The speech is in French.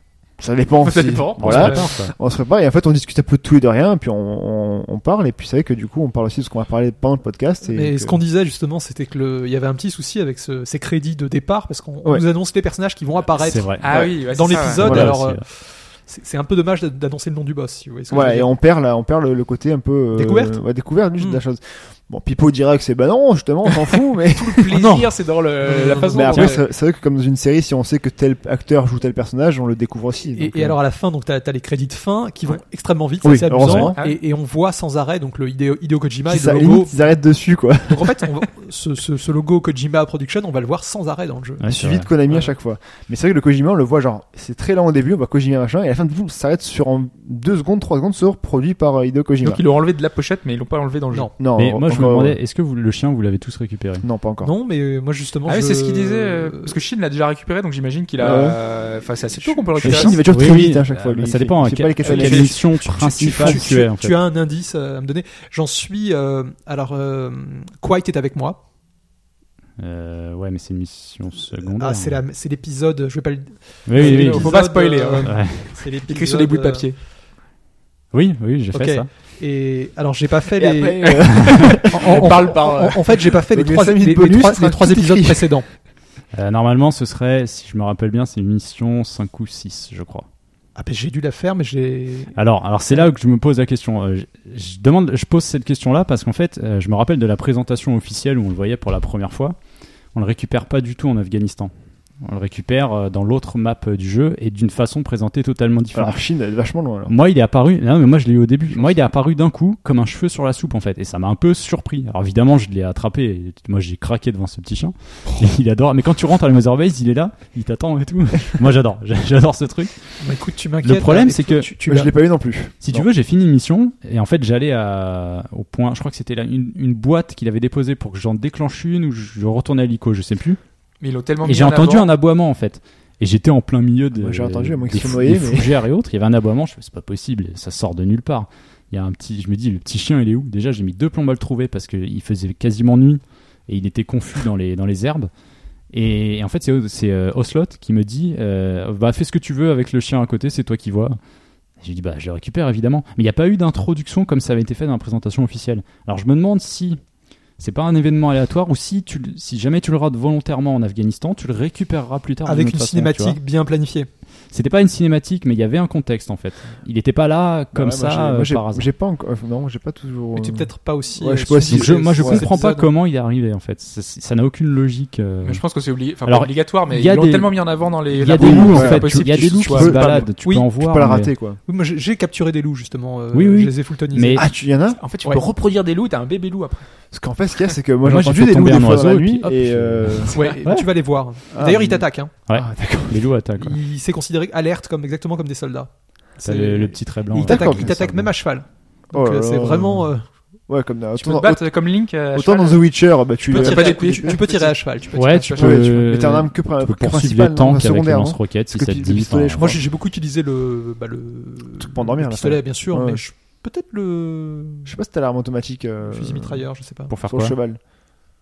ça dépend. Ça si- dépend. Voilà. Ouais. Attends, quoi. On se prépare et en fait, on discute un peu de tout et de rien. Puis on, on, on parle. Et puis c'est vrai que du coup, on parle aussi de ce qu'on va parler pendant le podcast. Et Mais que- ce qu'on disait justement, c'était que le- il y avait un petit souci avec ce- ces crédits de départ parce qu'on on Ouais. nous annonce les personnages qui vont apparaître. C'est vrai. ah oui, ouais, Dans c'est ça, l'épisode, Voilà, alors aussi, euh, c'est c'est un peu dommage d'a- d'annoncer le nom du boss. Si vous voyez ce que je Voilà, veux et dire. on perd, là, on perd le, le côté un peu. euh, Découverte ouais, découverte du- de la Mm. chose. Bon, Pipo dira que c'est bah non, justement, on s'en fout, mais. ouais. le plaisir, c'est dans le, la Non, façon mais dont après, on- c'est c'est vrai que comme dans une série, si on sait que tel acteur joue tel personnage, on le découvre aussi. Et, donc, et euh, alors à la fin, donc t'as as les crédits de fin qui vont extrêmement vite, Oui, c'est assez amusant, heureusement. et, et on voit sans arrêt donc le Hideo, Hideo Kojima et ça, le logo. limite, ils arrêtent dessus, quoi. Donc en fait, on va- ce, ce- ce logo Kojima Production, on va le voir sans arrêt dans le jeu. Ouais, c'est suivi vrai. de Konami Ouais. à chaque fois. Mais c'est vrai que le Kojima, on le voit genre, c'est très lent au début, on voit Kojima machin, et à la fin de tout, ça s'arrête sur en 2 secondes, 3 secondes, sur produit par euh, Hideo Kojima. Donc ils l'ont enlevé de la pochette, mais ils l'ont pas enlevé dans le jeu. Non, Non, Mais moi, je me encore- demandais, est-ce que vous- le chien, vous l'avez tous récupéré Non, pas encore. non, mais euh, moi justement, Ah oui, je- c'est ce qu'il disait. euh, Parce que Shin l'a déjà récupéré, donc j'imagine qu'il a. Ouais. euh, Enfin, c'est assez tôt qu'on peut le Le récupérer. Chine, il va toujours Oui, très oui. vite à chaque fois. Euh, lui. ça Il dépend à fait- il fait pas les quelle, cascades. à quelle mission principale tu, tu, es. en fait. tu as un indice euh, à me donner. J'en suis. euh, alors, euh, Quiet est avec moi. Euh, ouais, mais c'est une mission secondaire. Ah, c'est la- c'est l'épisode. Je vais pas le. Oui, oui, Faut oui. pas spoiler, euh, hein. Ouais. C'est l'épisode. Écrit sur des bouts de papier. Oui, oui, j'ai Ok. fait ça. euh, Et alors, j'ai pas fait Et les. après, euh, en, en- parle par- en- en fait, j'ai pas fait les Donc, les trois, cinq minutes les- les bonus, trois- ce sera les trois tout épisodes écrit. précédents. Euh, normalement, ce serait, si je me rappelle bien, c'est une mission 5 ou 6, je crois. Ah, ben, j'ai dû la faire, mais j'ai. Alors, alors c'est là que je me pose la question. Euh, je, je demande, je pose cette question-là parce qu'en fait, euh, je me rappelle de la présentation officielle où on le voyait pour la première fois. On le récupère pas du tout en Afghanistan. On le récupère euh, dans l'autre map euh, du jeu et d'une façon présentée totalement différente. Alors, Chine, elle est vachement loin. alors. Moi, il est apparu. Non, mais moi, je l'ai eu au début. Moi, il est apparu d'un coup comme un cheveu sur la soupe, en fait, et ça m'a un peu surpris. Alors, évidemment, je l'ai attrapé. Et moi, j'ai craqué devant ce petit chien. Il adore. Mais quand tu rentres à la Mother Base, il est là, il t'attend et tout. moi, j'adore. J'adore ce truc. Bah, écoute, tu m'inquiètes. Le problème, là, c'est et toi, que- tu, tu Mais l'as- Je l'ai pas eu non plus. Si tu Non. veux, j'ai fini une mission et en fait j'allais à au point. Je crois que c'était là une, une boîte qu'il avait déposée pour que j'en déclenche une ou je je retournais à l'ICO, je sais plus. Mais ils l'ont tellement Et mis j'ai en entendu avant. un aboiement en fait. Et j'étais en plein milieu de Moi, j'ai entendu, à moins des, qu'ils se fou- noyaient, des mais- fougères et autres. Il y avait un aboiement. Je fais c'est pas possible, ça sort de nulle part. Il y a un petit. Je me dis le petit chien il est où Déjà j'ai mis deux plombs à le trouver parce qu'il faisait quasiment nuit et il était confus dans les dans les herbes. Et, et en fait c'est c'est euh, Ocelot qui me dit euh, bah fais ce que tu veux avec le chien à côté, c'est toi qui vois. J'ai dit, bah, je le récupère évidemment. Mais il n'y a pas eu d'introduction comme ça avait été fait dans la présentation officielle. Alors je me demande si c'est pas un événement aléatoire ou si, tu, le- si jamais tu le rates volontairement en Afghanistan, tu le récupéreras plus tard. avec d'une une autre façon, tu vois. cinématique bien planifiée. C'était pas une cinématique, mais il y avait un contexte en fait. Il n'était pas là Bah comme ouais, moi, j'ai- ça moi, euh, j'ai- par hasard. J'ai pas encore. Non, j'ai pas toujours. Mais tu euh, es peut-être pas aussi. Ouais, je euh, sais pas suivi si Donc, je, moi je cet comprends pas épisode. comment il est arrivé en fait. Ça- Ça ça n'a aucune logique. euh. Mais je pense que c'est obligé. Enfin, pas Alors, obligatoire, mais il y a ils l'ont des- tellement mis en avant dans les. Il y la a des promo, loups en c'est fait. pas Tu- Il y a des possible que loups tu qui sois- se peux pas- baladent. Tu oui, peux en Tu peux voir. pas la mais- rater, quoi. Oui, moi, j'ai j'ai capturé des loups justement. euh, Oui, oui. Je les ai fultonisés. Mais- Ah, tu y en a En fait, tu Ouais. peux reproduire des loups, t'as un bébé loup après. Parce qu'en fait, ce qu'il y a, c'est que moi, j'ai Moi, j'ai entendu fait des loups tomber des un fois dans la oiseau, et nuit, puis hop, et je- euh, Ouais, Ouais. Tu vas les voir. Ah, D'ailleurs, mais- ils t'attaquent. hein. Ouais. Ah, d'accord. Les loups attaquent. quoi. Il s'est considéré alerte comme exactement comme des soldats. T'as le, le petit trait blanc. Il là. t'attaque, D'accord, il mais t'attaque ça, même bon. à cheval. Oh Donc, euh, là c'est là. vraiment. euh, Ouais, comme dans- Tu peux te battre comme Link. euh, à Autant cheval. dans The Witcher, bah, tu tu, peux euh, tirer, pas des à- couilles, tu- tu peux tirer à cheval. Tu peux tirer à Ouais, tu cheval. peux- peux. tu peux- mais t'as un arme que tu peux pr- poursuivre principale, le non, tank avec le secondaire. hein. lance-roquette si Parce ça que te pi- dit. pistolet, enfin, je Moi, crois. j'ai j'ai beaucoup utilisé le, bah, le, Truc pour endormir, le là, pistolet, ça. bien sûr, Ouais. mais je peut-être le Je sais pas si t'as l'arme automatique euh, fusil mitrailleur, je sais pas. Pour faire sur le quoi cheval.